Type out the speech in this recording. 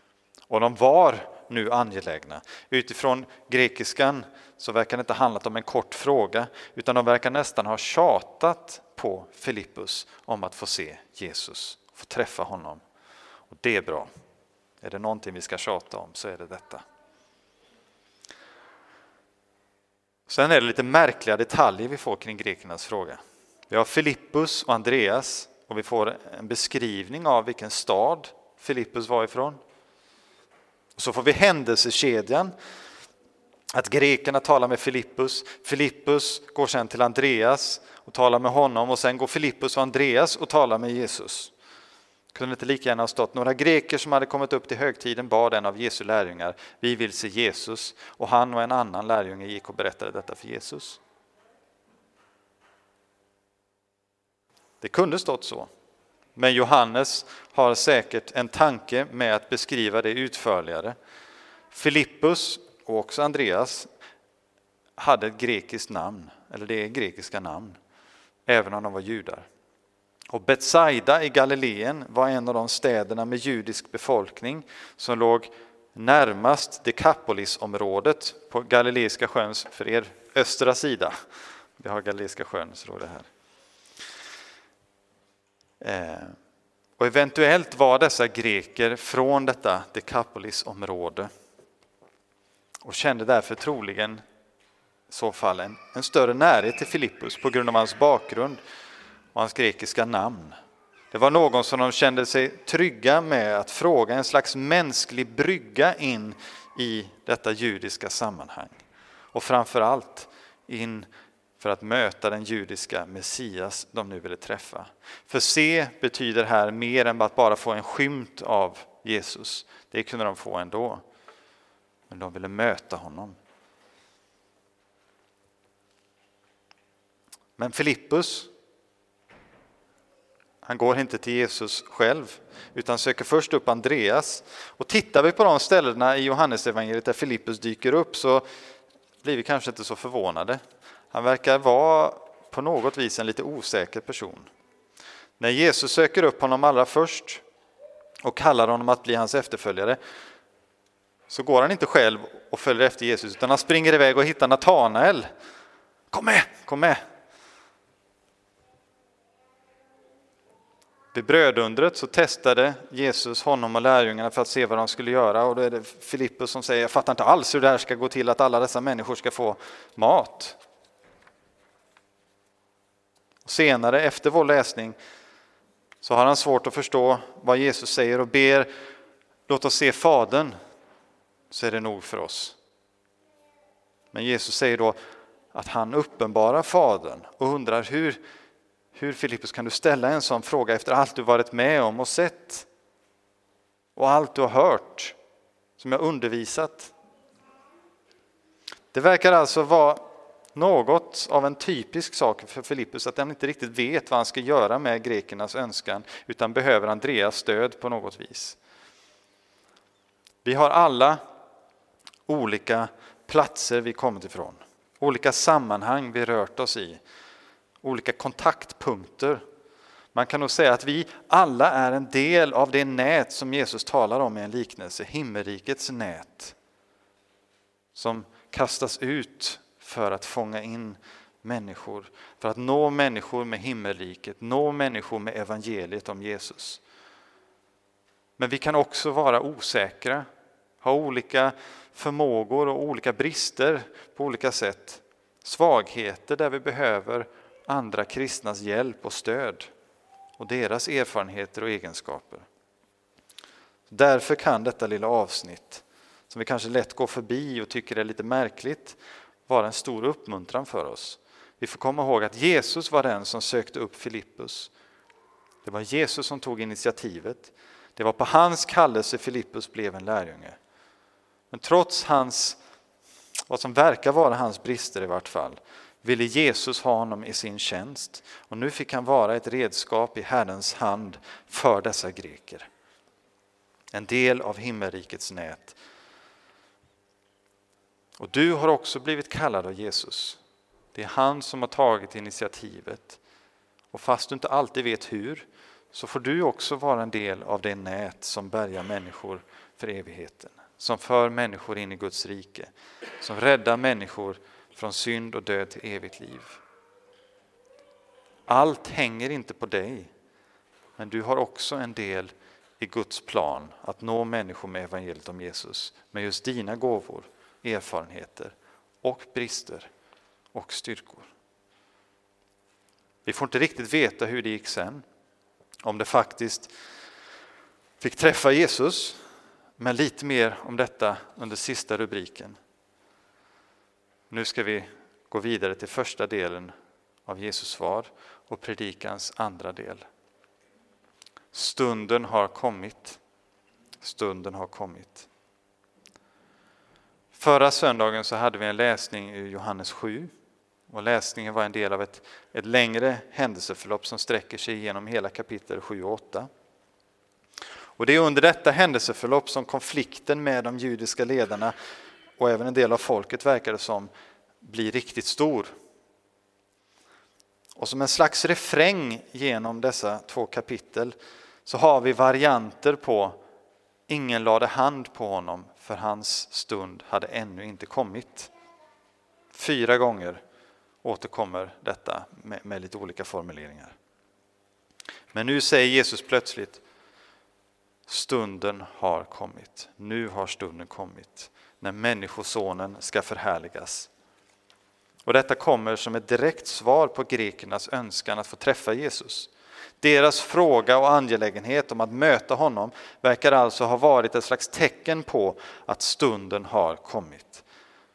Och de var nu angelägna. Utifrån grekiskan så verkar det inte handlat om en kort fråga utan de verkar nästan ha tjatat på Filippus om att få se Jesus, få träffa honom. Och Det är bra. Är det någonting vi ska tjata om så är det detta. Sen är det lite märkliga detaljer vi får kring grekernas fråga. Vi har Filippus och Andreas och vi får en beskrivning av vilken stad Filippus var ifrån. Och så får vi händelsekedjan, att grekerna talar med Filippus, Filippus går sen till Andreas och talar med honom och sen går Filippus och Andreas och talar med Jesus kunde inte lika gärna ha stått några greker som hade kommit upp till högtiden bad en av Jesu lärjungar, vi vill se Jesus, och han och en annan lärjunge gick och berättade detta för Jesus. Det kunde stått så, men Johannes har säkert en tanke med att beskriva det utförligare. Filippus och också Andreas hade ett grekiskt namn, eller det är grekiska namn, även om de var judar. Och Betsaida i Galileen var en av de städerna med judisk befolkning som låg närmast Dekapolisområdet på Galileiska sjöns, för er östra sida. Vi har Galileiska sjön, så det här. Eh, och eventuellt var dessa greker från detta Dekapolisområde och kände därför troligen i så fall en, en större närhet till Filippus på grund av hans bakgrund och hans grekiska namn. Det var någon som de kände sig trygga med att fråga, en slags mänsklig brygga in i detta judiska sammanhang. Och framför allt in för att möta den judiska Messias de nu ville träffa. För se betyder här mer än att bara få en skymt av Jesus. Det kunde de få ändå. Men de ville möta honom. Men Filippus han går inte till Jesus själv, utan söker först upp Andreas. Och tittar vi på de ställena i Johannesevangeliet där Filippus dyker upp så blir vi kanske inte så förvånade. Han verkar vara på något vis en lite osäker person. När Jesus söker upp honom allra först och kallar honom att bli hans efterföljare så går han inte själv och följer efter Jesus utan han springer iväg och hittar Natanael. Kom med, kom med! Vid brödundret så testade Jesus honom och lärjungarna för att se vad de skulle göra och då är det Filippus som säger, jag fattar inte alls hur det här ska gå till att alla dessa människor ska få mat. Och senare, efter vår läsning, så har han svårt att förstå vad Jesus säger och ber, låt oss se Fadern, så är det nog för oss. Men Jesus säger då att han uppenbarar Fadern och undrar hur, hur Filippus kan du ställa en sån fråga efter allt du varit med om och sett? Och allt du har hört, som jag undervisat. Det verkar alltså vara något av en typisk sak för Filippus att han inte riktigt vet vad han ska göra med grekernas önskan utan behöver Andreas stöd på något vis. Vi har alla olika platser vi kommit ifrån, olika sammanhang vi rört oss i, olika kontaktpunkter. Man kan nog säga att vi alla är en del av det nät som Jesus talar om i en liknelse, himmelrikets nät. Som kastas ut för att fånga in människor, för att nå människor med himmelriket, nå människor med evangeliet om Jesus. Men vi kan också vara osäkra, ha olika förmågor och olika brister på olika sätt. Svagheter där vi behöver andra kristnas hjälp och stöd och deras erfarenheter och egenskaper. Därför kan detta lilla avsnitt, som vi kanske lätt går förbi och tycker är lite märkligt, vara en stor uppmuntran för oss. Vi får komma ihåg att Jesus var den som sökte upp Filippus. Det var Jesus som tog initiativet. Det var på hans kallelse Filippus blev en lärjunge. Men trots hans, vad som verkar vara hans brister i vart fall, ville Jesus ha honom i sin tjänst och nu fick han vara ett redskap i Herrens hand för dessa greker. En del av himmelrikets nät. Och du har också blivit kallad av Jesus. Det är han som har tagit initiativet. Och fast du inte alltid vet hur, så får du också vara en del av det nät som bärgar människor för evigheten. Som för människor in i Guds rike. Som räddar människor från synd och död till evigt liv. Allt hänger inte på dig, men du har också en del i Guds plan att nå människor med evangeliet om Jesus, med just dina gåvor, erfarenheter och brister och styrkor. Vi får inte riktigt veta hur det gick sen, om det faktiskt fick träffa Jesus, men lite mer om detta under sista rubriken. Nu ska vi gå vidare till första delen av Jesus svar och predikans andra del. Stunden har kommit. Stunden har kommit. Förra söndagen så hade vi en läsning ur Johannes 7 och läsningen var en del av ett, ett längre händelseförlopp som sträcker sig genom hela kapitel 7 och 8. Och det är under detta händelseförlopp som konflikten med de judiska ledarna och även en del av folket verkar det som, blir riktigt stor. Och som en slags refräng genom dessa två kapitel så har vi varianter på Ingen lade hand på honom för hans stund hade ännu inte kommit. Fyra gånger återkommer detta med, med lite olika formuleringar. Men nu säger Jesus plötsligt Stunden har kommit. Nu har stunden kommit när Människosonen ska förhärligas. Och detta kommer som ett direkt svar på grekernas önskan att få träffa Jesus. Deras fråga och angelägenhet om att möta honom verkar alltså ha varit ett slags tecken på att stunden har kommit.